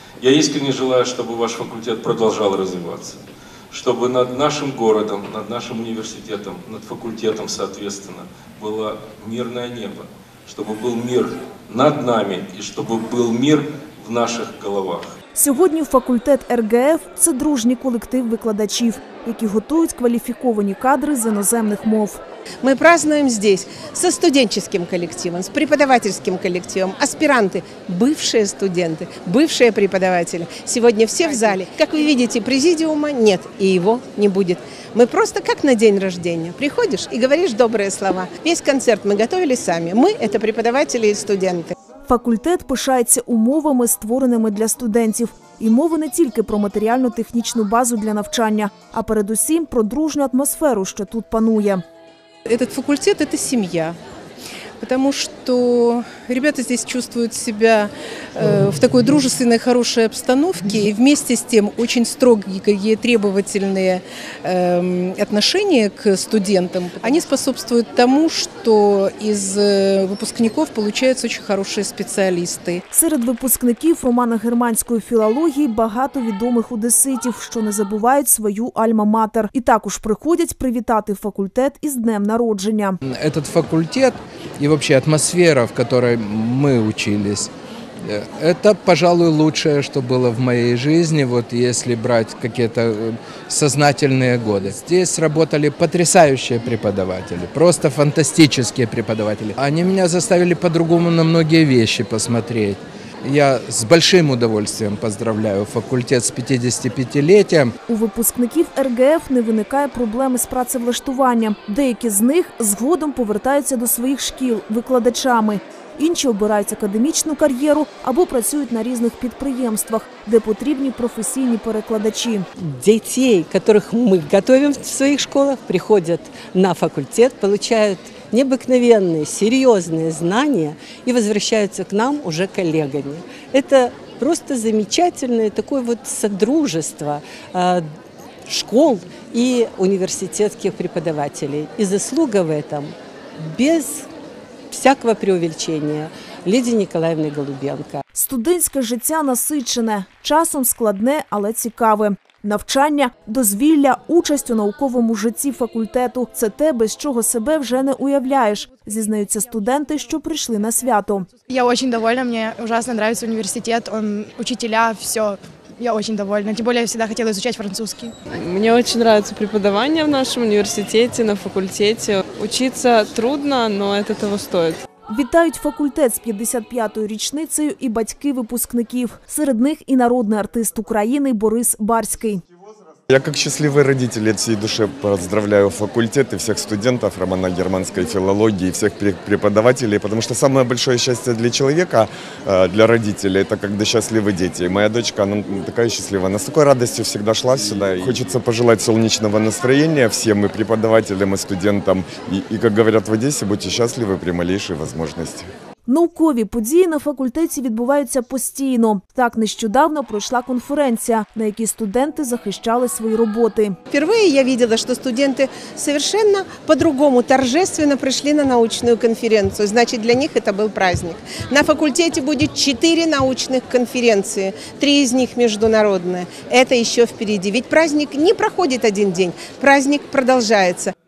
Я искренне желаю, щоб ваш факультет продовжував розвиватися. чтобы над нашим городом, над нашим университетом, над факультетом, соответственно, было мирное небо, чтобы был мир над нами и чтобы был мир в наших головах. Сьогодні факультет РГФ це дружній колектив викладачів. які готують кваліфіковані кадри з іноземних мов. Мы празднуем здесь з студентським колективом, з преподавательским колективом, аспіранти, бывшие студенти, бывшие преподаватели. Сьогодні всі в залі. Як ви видите, президіума нет і його не буде. Ми просто як на день рождения. приходиш і говориш добрые слова. Весь концерт ми готовили самі. Ми – это преподаватели і студенти. Факультет пишається умовами, створеними для студентів. І мова не тільки про матеріально-технічну базу для навчання, а передусім про дружню атмосферу, що тут панує. Этот факультет – это семья потому что ребята здесь чувствуют себя э, в такой дружественной, хорошей обстановке, и вместе с тем очень строгие, требовательные э, отношения к студентам, они способствуют тому, что из э, выпускников получаются очень хорошие специалисты. Серед випускників романа германської філології багато відомих одеситів, що не забувають свою альма-матер. І також приходять привітати факультет із днем народження. Этот факультет и вообще атмосфера, в которой мы учились, э, это, пожалуй, лучшее, что было в моей жизни, вот если брать какие-то э, сознательные годы. Здесь работали потрясающие преподаватели, просто фантастические преподаватели. Они меня заставили по-другому на многие вещи посмотреть. Я с большим удовольствием поздравляю факультет с 55-летием. У випускників РГФ не виникає проблеми з працевлаштуванням. Деякі з них згодом повертаються до своїх шкіл викладачами. Інші обирають академічну кар'єру або працюють на різних підприємствах, де потрібні професійні перекладачі. детей, которых мы готовим в своих школах, приходят на факультет, получают необыкновенные, серьезные знания и возвращаются к нам уже коллегами. Это просто замечательное такое вот содружество школ и университетских преподавателей. И заслуга в этом без всякого преувеличения Ліді Ніколаївни Голубенка. Студентське життя насичене, часом складне, але цікаве. Навчання, дозвілля, участь у науковому житті факультету це те, без чого себе вже не уявляєш, зізнаються студенти, що прийшли на свято. Я очень довольна, мне ужасно нравится университет, он, учителя, все. Я очень довольна. Тем более я всегда хотела изучать французский. Мне очень нравится преподавание в нашем университете, на факультете. Учиться трудно, но это того стоит. Вітають факультет з 55-ю річницею і батьки випускників. Серед них і народний артист України Борис Барський. Я как счастливый родитель от всей души поздравляю факультет и всех студентов романо-германской филологии, всех пре- преподавателей, потому что самое большое счастье для человека, э, для родителей, это когда счастливы дети. И моя дочка, она такая счастливая, она с такой радостью всегда шла сюда. И хочется пожелать солнечного настроения всем и преподавателям, и студентам. И, и как говорят в Одессе, будьте счастливы при малейшей возможности. Наукові події на факультеті відбуваються постійно. Так нещодавно пройшла конференція, на якій студенти захищали свої роботи. Впервые я видела, що студенти совершенно по-другому торжественно прийшли на научну конференцію. Значить, для них це був праздник. На факультеті будет чотири научних конференції. три з них международные. Це ще впереди. Ведь праздник не проходить один день, праздник продолжается.